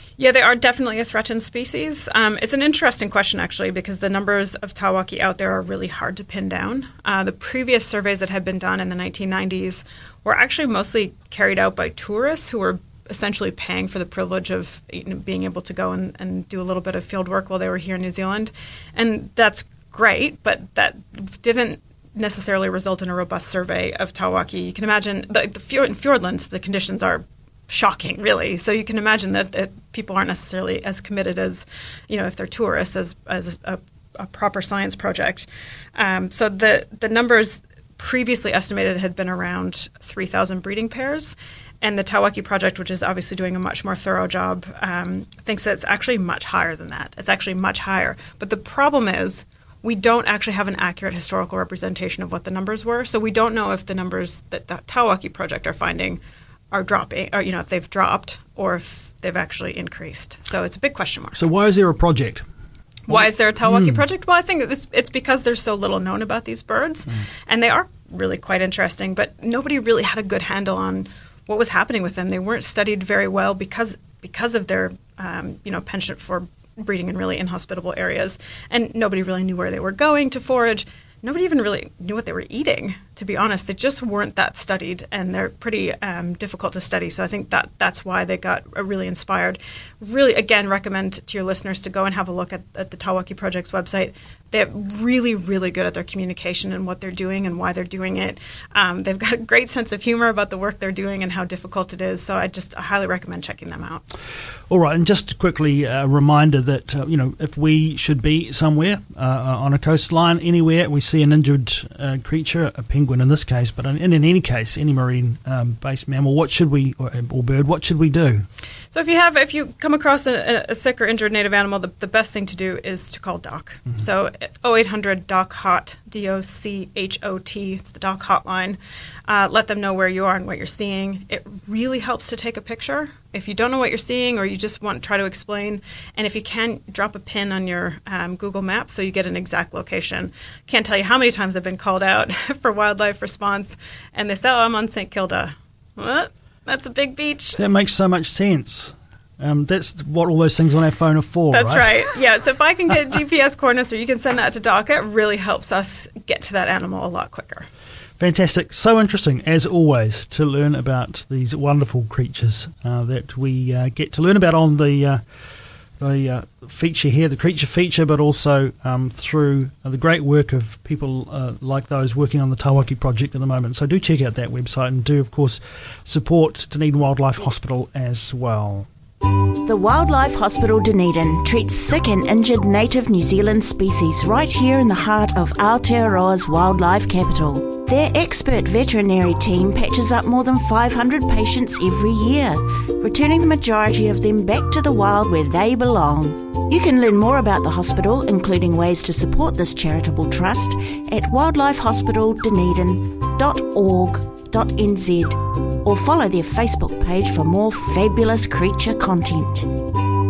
Yeah, they are definitely a threatened species. Um, it's an interesting question, actually, because the numbers of Tawaki out there are really hard to pin down. Uh, the previous surveys that had been done in the 1990s were actually mostly carried out by tourists who were essentially paying for the privilege of you know, being able to go and, and do a little bit of field work while they were here in New Zealand. And that's great, but that didn't necessarily result in a robust survey of Tawaki. You can imagine the, the in Fiordland, the conditions are shocking, really. So you can imagine that, that, people aren't necessarily as committed as, you know, if they're tourists as as a, a proper science project. Um, so the the numbers previously estimated had been around three thousand breeding pairs. And the Tawaki project, which is obviously doing a much more thorough job, um, thinks that it's actually much higher than that. It's actually much higher. But the problem is, we don't actually have an accurate historical representation of what the numbers were. So we don't know if the numbers that the Tawaki project are finding are dropping, or you know, if they've dropped or if they've actually increased. So it's a big question mark. So why is there a project? Why is there a Tawaki mm. project? Well, I think it's, it's because there's so little known about these birds, mm. and they are really quite interesting. But nobody really had a good handle on what was happening with them. They weren't studied very well because because of their um, you know penchant for breeding in really inhospitable areas, and nobody really knew where they were going to forage. Nobody even really knew what they were eating to be honest, they just weren't that studied, and they're pretty um, difficult to study. So I think that that's why they got uh, really inspired. Really, again, recommend to your listeners to go and have a look at, at the Tawaki Project's website. They're really, really good at their communication and what they're doing and why they're doing it. Um, they've got a great sense of humor about the work they're doing and how difficult it is. So I just highly recommend checking them out. All right, and just quickly a reminder that uh, you know if we should be somewhere uh, on a coastline anywhere, we see an injured uh, creature, a penguin penguin in this case, but in, in any case, any marine um, based mammal, what should we, or, or, bird, what should we do? So if you have, if you come across a, a sick or injured native animal, the, the, best thing to do is to call DOC. Mm-hmm. So 0800 DOC HOT, D O C H O T, it's the DOC hotline. Uh, let them know where you are and what you're seeing. It really helps to take a picture. If you don't know what you're seeing or you just want to try to explain, and if you can, drop a pin on your um, Google Maps so you get an exact location. Can't tell you how many times I've been called out for wildlife response, and they say, oh, I'm on St. Kilda. What? That's a big beach. That makes so much sense. Um, that's what all those things on our phone are for. That's right. right. Yeah. So if I can get GPS coordinates or you can send that to DOC, it really helps us get to that animal a lot quicker. Fantastic. So interesting, as always, to learn about these wonderful creatures uh, that we uh, get to learn about on the. Uh, the uh, feature here, the creature feature, but also um, through the great work of people uh, like those working on the Tawaki project at the moment. So do check out that website and do, of course, support Dunedin Wildlife Hospital as well. The Wildlife Hospital Dunedin treats sick and injured native New Zealand species right here in the heart of Aotearoa's wildlife capital. Their expert veterinary team patches up more than 500 patients every year, returning the majority of them back to the wild where they belong. You can learn more about the hospital, including ways to support this charitable trust, at wildlifehospitaldunedin.org.nz or follow their Facebook page for more fabulous creature content.